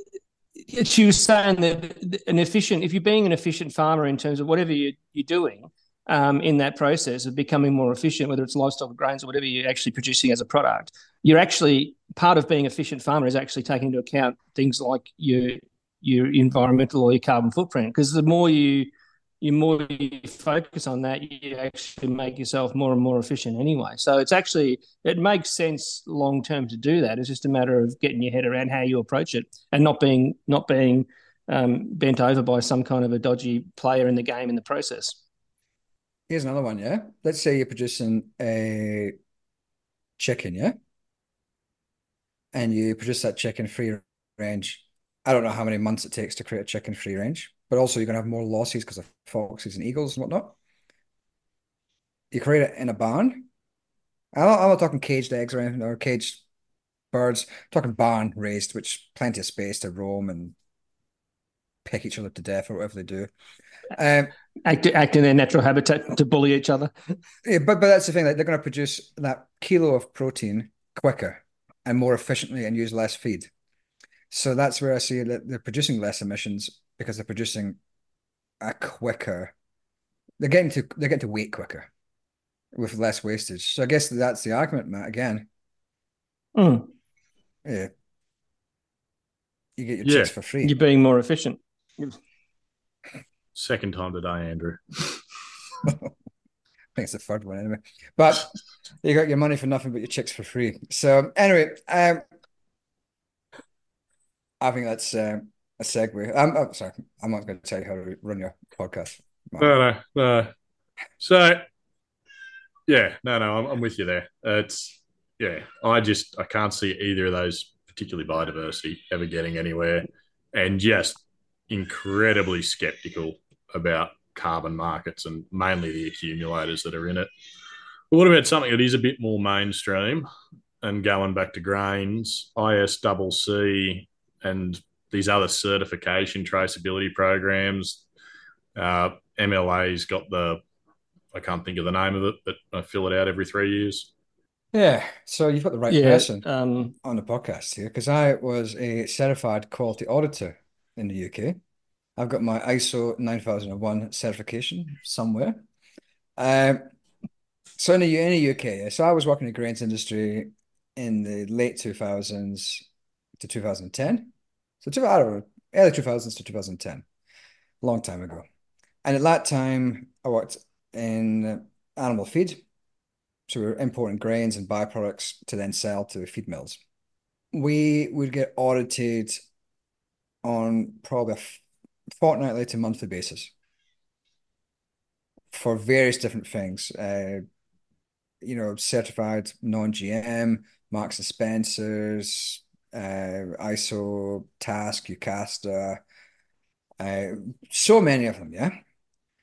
she was saying that an efficient, if you're being an efficient farmer in terms of whatever you, you're doing um, in that process of becoming more efficient, whether it's livestock or grains or whatever you're actually producing as a product, you're actually part of being efficient farmer is actually taking into account things like your your environmental or your carbon footprint. Because the more you you more you focus on that, you actually make yourself more and more efficient anyway. So it's actually it makes sense long term to do that. It's just a matter of getting your head around how you approach it and not being not being um, bent over by some kind of a dodgy player in the game in the process. Here's another one, yeah. Let's say you're producing a chicken, yeah, and you produce that chicken free range. I don't know how many months it takes to create a chicken free range, but also you're gonna have more losses because of foxes and eagles and whatnot. You create it in a barn. I'm not, I'm not talking caged eggs or anything or caged birds. I'm talking barn raised, which plenty of space to roam and pick each other to death or whatever they do. Um, Act, act in their natural habitat to bully each other. Yeah, but but that's the thing. Like they're going to produce that kilo of protein quicker and more efficiently and use less feed. So that's where I see that they're producing less emissions because they're producing a quicker. They're getting to they're getting to weight quicker with less wastage. So I guess that's the argument, Matt. Again, Mm, yeah, you get your Yeah. chicks for free. you're being more efficient. Second time today, Andrew. I think it's the third one anyway. But you got your money for nothing but your chicks for free. So anyway, um, I think that's uh, a segue. I'm, I'm sorry, I'm not going to tell you how to run your podcast. No, no, no. So, yeah, no, no, I'm, I'm with you there. It's yeah, I just I can't see either of those, particularly biodiversity, ever getting anywhere, and just incredibly skeptical about carbon markets and mainly the accumulators that are in it. But what about something that is a bit more mainstream and going back to grains, ISCC, and these other certification traceability programs? Uh, MLA's got the, I can't think of the name of it, but I fill it out every three years. Yeah, so you've got the right yeah. person Um, on the podcast here because I was a certified quality auditor in the UK. I've got my ISO 9001 certification somewhere. Um, so in the, in the UK, yeah, so I was working in the grains industry in the late 2000s to 2010. So I don't know, early 2000s to 2010, long time ago. And at that time, I worked in animal feed. So we were importing grains and byproducts to then sell to feed mills. We would get audited on probably a fortnightly to monthly basis for various different things. Uh, you know, certified non-GM, Marks and Spencers, uh, ISO, TASCC, UKASTA, uh, so many of them, yeah.